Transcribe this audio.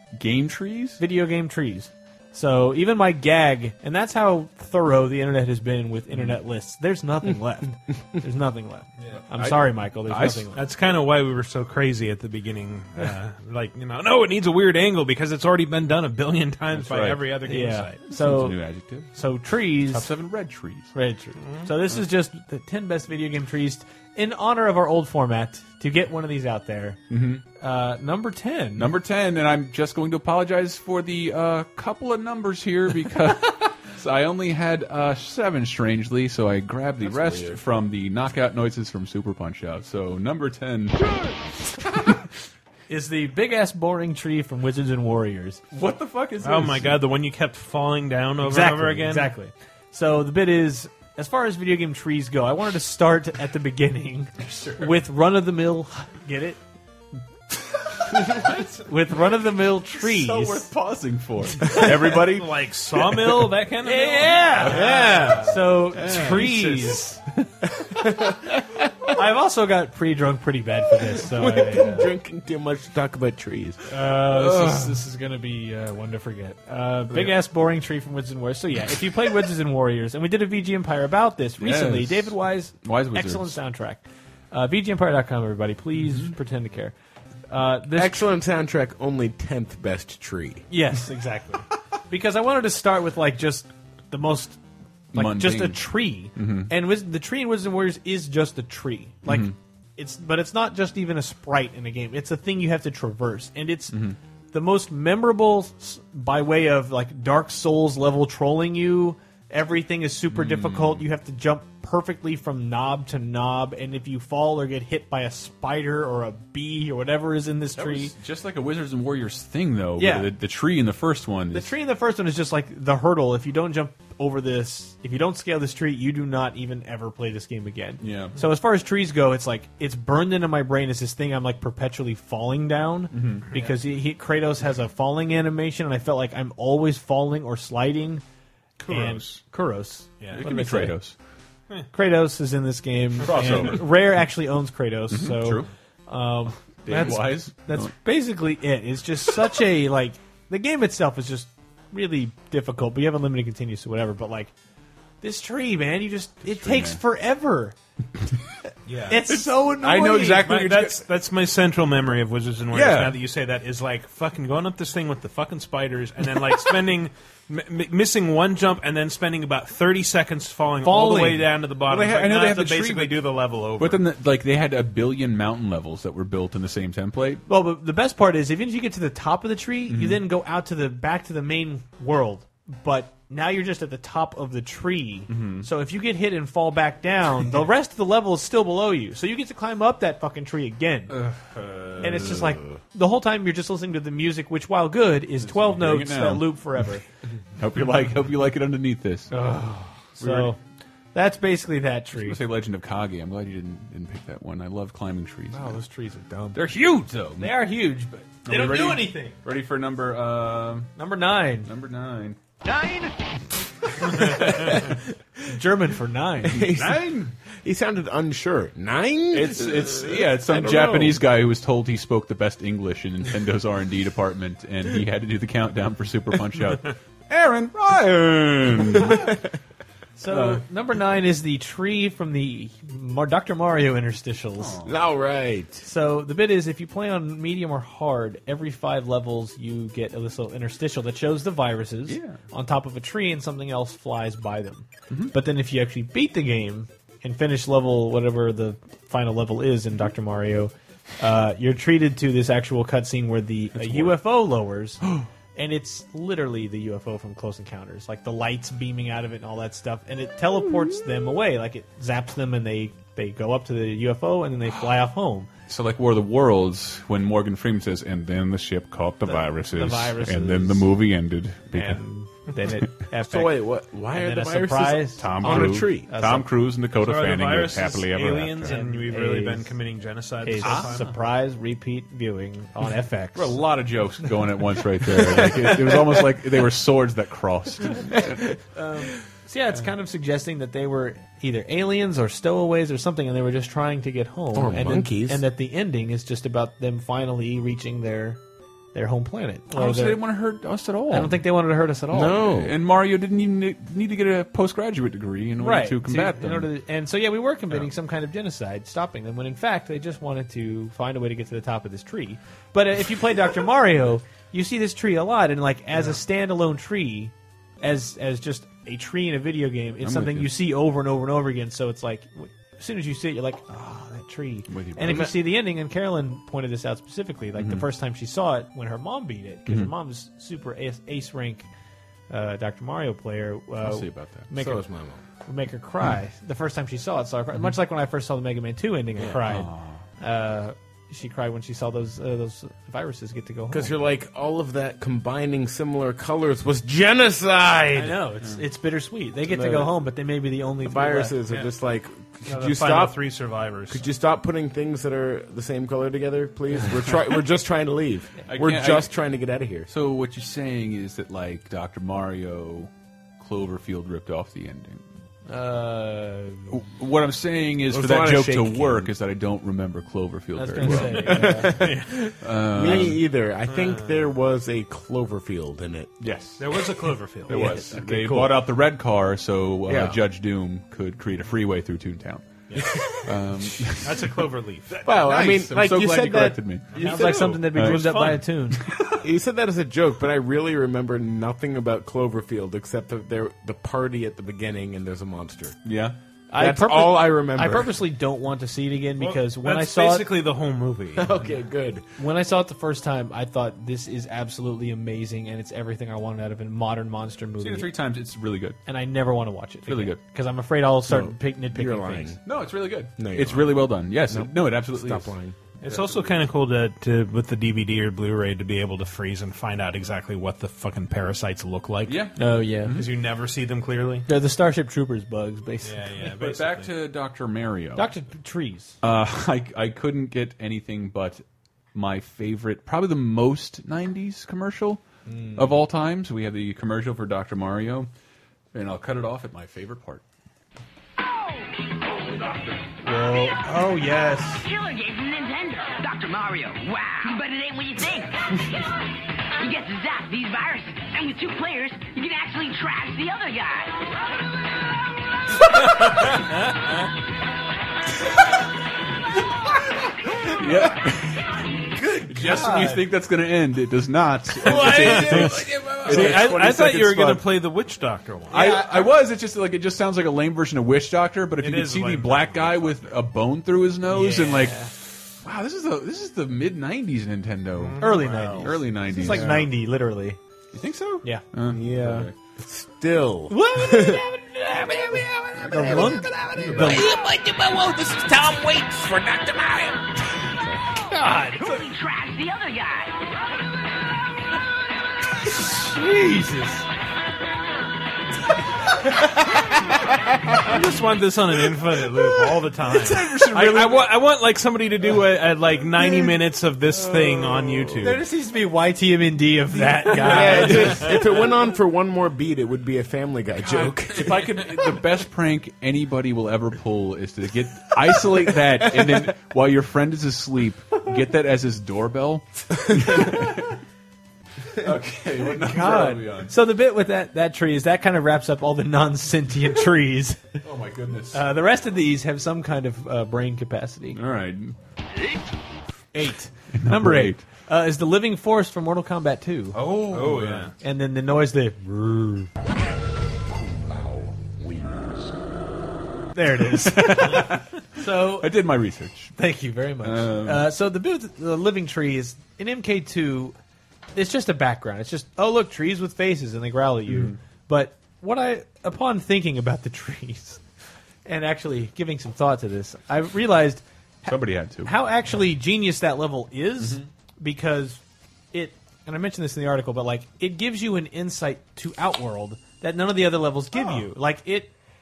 Game trees. video game trees. So even my gag, and that's how thorough the internet has been with internet lists. There's nothing left. There's nothing left. I'm sorry, Michael. There's nothing left. That's kind of why we were so crazy at the beginning. Uh, like, you know, no, it needs a weird angle because it's already been done a billion times by right. every other game Yeah. site. That's a new So adjective. so trees. Top seven red trees. Red tree. So this is just the ten best video game trees in honor of our old format. To get one of these out there, mm-hmm. uh, number ten. Number ten, and I'm just going to apologize for the uh, couple of numbers here because I only had uh, seven, strangely, so I grabbed the rest from the knockout noises from Super Punch Out. So number ten, is the big ass boring tree from Wizards and Warriors. what the fuck is? This? Oh my god, the one you kept falling down over and over again. Exactly. So the bit is, as far as video game trees go, I wanted to start at the beginning with run of the mill. Get it? with run of the mill trees. So worth pausing for everybody. Like sawmill, that kind of mill? Yeah, yeah. So trees. I've also got pretty drunk pretty bad for this, so I, uh, drinking too much to talk about trees. uh, this is this is gonna be uh, one to forget. Uh, Big ass boring tree from Wizards and Warriors. So yeah, if you played Wizards and Warriors, and we did a VG Empire about this recently, Yes. David Wise, Wise Wizards. excellent soundtrack. Uh, VGEmpire.com, everybody, please Mm-hmm. pretend to care. Uh, this Excellent soundtrack, only 10th best tree. Yes, exactly. because I wanted to start with like just the most like just a Mundane. Mm-hmm. tree, and Wiz- the tree in Wizards and Warriors is just a tree. Like it's, but it's not just even a sprite in a game. It's a thing you have to traverse, and it's Mm-hmm. the most memorable s- by way Mm. of like Dark Souls level trolling you. Everything is super difficult. You have to jump perfectly from knob to knob, and if you fall or get hit by a spider or a bee or whatever is in this That tree, was just like a Wizards and Warriors thing, though. Yeah. The, the tree in the first one. the is- tree in the first one is just like the hurdle. If you don't jump over this, if you don't scale this tree, you do not even ever play this game again. Yeah. So as far as trees go, it's like it's burned into my brain as this thing I'm like perpetually falling down Mm-hmm. because he, he, Kratos has a falling animation, and I felt like I'm always falling or sliding. And Kuros. Kuros. Yeah. it could be Kratos. Kratos is in this game. Crossover. Mm-hmm. and Rare actually owns Kratos, so true. Um, Dave that's- Wise. that's basically it. It's just such a like the game itself is just really difficult, but you have unlimited continues, so whatever. But like this tree, man, you just it takes man. forever. Yeah. It's, so annoying. I know exactly. what My, you're that's that's my central memory of Wizards and Warriors. Yeah. Now that you say that, is like fucking going up this thing with the fucking spiders, and then like spending m- m- missing one jump, and then spending about thirty seconds falling, all the Falling. way down to the bottom. Well, they It's like, ha- I know now they I have have the to tree, basically but- do the level over. But then, the, like, they had a billion mountain levels that were built in the same template. Well, but the best part is, even if you get to the top of the tree, Mm-hmm. you then go out to the back to the main world. But now you're just at the top of the tree. Mm-hmm. So if you get hit and fall back down, the rest of the level is still below you. So you get to climb up that fucking tree again. Uh-huh. and it's just like the whole time you're just listening to the music, which while good is 12 doing it notes now. that loop forever. Hope you like. Hope you like it underneath this. I so that's basically that tree. was gonna say Legend of Kage. I'm glad you didn't didn't pick that one. I love climbing trees. those trees are dumb. They're huge though. They are huge, but they Are we don't do ready? anything. Ready for number um Number nine, number nine. Nine. German for nine. Nine. He sounded unsure. Nine? It's it's yeah. It's I some don't Japanese guy who was told he spoke the best English in Nintendo's R and D department, and he had to do the countdown for Super Punch Out. Aaron Ryan. So number nine is the tree from the Mar- Dr. Mario interstitials. all right. So the bit is, if you play on medium or hard, every five levels you get a little interstitial that shows the viruses Yeah. on top of a tree, and something else flies by them. But then if you actually beat the game and finish level whatever the final level is in Dr. Mario, uh, you're treated to this actual cutscene where the uh, a UFO lowers. And it's literally the UFO from Close Encounters, like the lights beaming out of it and all that stuff, and it teleports them away, like it zaps them, and they they go up to the UFO and then they fly off home. so like War of the Worlds, when Morgan Freeman says, "And then the ship caught the, viruses, the viruses. and then the movie ended." because and then it epic. So wait, what? Why And are then the a viruses surprise. Tom on Cruise, a tree? Tom Cruise and Dakota Are the Fanning lived viruses happily ever aliens, after. and we've really been Is- committing genocide. is this whole time? surprise repeat viewing on There FX. were a lot of jokes going at once right there. Like, it, it was almost like they were swords that crossed. So yeah, it's kind of suggesting that they were either aliens or stowaways or something, and they were just trying to get home. Or and monkeys. and that the ending is just about them finally reaching their their home planet. Oh, Or Honestly, they their- didn't want to hurt us at all. I don't think they wanted to hurt us at all. No. And Mario didn't even ne- need to get a postgraduate degree in order Right to combat in them. order to- and so yeah, we were committing some kind of genocide, stopping them. When in fact, they just wanted to find a way to get to the top of this tree. But uh, if you play Doctor Mario, you see this tree a lot, and like as a standalone tree, as as just a tree in a video game, it's with something you. you. see over and over and over again. So it's like. w- As soon as you see it, you're like, "Ah, that tree." with you, Mm-hmm. and if bro. you see the ending, and Carolyn pointed this out specifically, like the first time she saw it when her mom beat it, Mm-hmm. because her mom's super ace, ace rank uh, Dr. Mario player. Uh, I'll see about that. Make So her- is my mom. would make her cry. The first time she saw it, saw her Mm-hmm. cry. Much like when I first saw the Mega Man Two ending, I cried. Uh, she cried when she saw those uh, those viruses get to go home. Because you're like, all of that combining similar colors was I genocide. know it's it's bittersweet. They get to go home, but they may be the only Mm. The three left. viruses are just like, The could you final stop? three survivors. Could you stop putting things that are the same color together, please? We're try- we're just trying to leave. I We're can't- I- just trying to get out of here. So what you're saying is that like Dr. Mario, Cloverfield ripped off the ending. Uh, What I'm saying is Well, for it's a that lot of joke to shaky work cam. is that I don't remember I Cloverfield was very going to well. say. uh, yeah. Uh, Me either. I think Uh. there was a Cloverfield in it. Yes. there was a Cloverfield. There was. okay, they cool. bought out the red car so uh, Yeah. Judge Doom could create a freeway through Toontown. That's a clover leaf. Well, I mean, Nice. I'm like so you glad said you that corrected me. you Sounds said- like something that'd be Uh, lived up by fun. a tune. You said that as a joke, but I really remember nothing about Cloverfield except that there the party at the beginning and there's a monster. Yeah. That's purpo- all I remember. I purposely don't want to see it again because when I that's saw basically the whole movie. okay, good. When I saw it the first time, I thought this is absolutely amazing, and it's everything I wanted out of a modern monster movie. Seen it three times. It's really good. and I never want to watch it. It's really good. because I'm afraid I'll start No, pick, nitpicking you're lying. things. No, it's really good. No, you're it's not. really well done. Yes. Nope. No, it absolutely Stop is. lying. It's also kind of cool to, to with the DVD or Blu-ray to be able to freeze and find out exactly what the fucking parasites look like. Yeah. Oh yeah, Mm-hmm. because you never see them clearly. they're the Starship Troopers bugs, basically. Yeah, yeah. But back to Dr. Mario. Doctor Trees. Uh, I, I couldn't get anything but my favorite, probably the most 90s commercial Hmm. of all time. So we have the commercial for Dr. Mario, and I'll cut it off at my favorite part. oh yes. Killer game from Nintendo. Dr. Mario. Wow. But it ain't what you think. you get to zap these viruses, and with two players, you can actually trash the other guy. Yep. Good Just when you think that's going to end, it does not. It's a I, 20 I thought you were going seconds spot. to play the witch doctor one. I, I was. It's just like it just sounds like a lame version of Wish Doctor. But if It you could is see a the lame black version guy with a bone through his nose and like, Yeah. wow, this is the this is the mid '90s Nintendo, Mm-hmm. Early nineties. early '90s. It's like ninety, literally. you think so? Yeah. Uh, Yeah. okay. Still. Totally trash the other guy. Jesus. I just want this on an infinite loop all the time. I, I, wa- I want like somebody to do a, a, like ninety minutes of this thing on There YouTube. just needs to be YTMND of that guy. Yeah, if, it, if it went on for one more beat, it would be a Family Guy joke. If I could, the best prank anybody will ever pull is to get isolate that, and then while your friend is asleep, get that as his doorbell. okay, what number are we on? God. So the bit with that that tree is that kind of wraps up all the non sentient trees. Oh my goodness! Uh, the rest of these have some kind of uh, brain capacity. All right, Eight. Number eight eight. uh, is the living forest from Mortal Kombat 2. Oh, oh yeah. And then the noise there. There it is. so I did my research. Thank you very much. uh, so the booth, the living tree is in MK2. It's just a background. It's just oh look, trees with faces, and they growl at you. But what I, upon thinking about the trees, and actually giving some thought to this, I realized Somebody had to. how actually genius that level Mm-hmm. is because it and I mentioned this in the article, but like it gives you an insight to Outworld that none of the other levels give Oh. you. Like it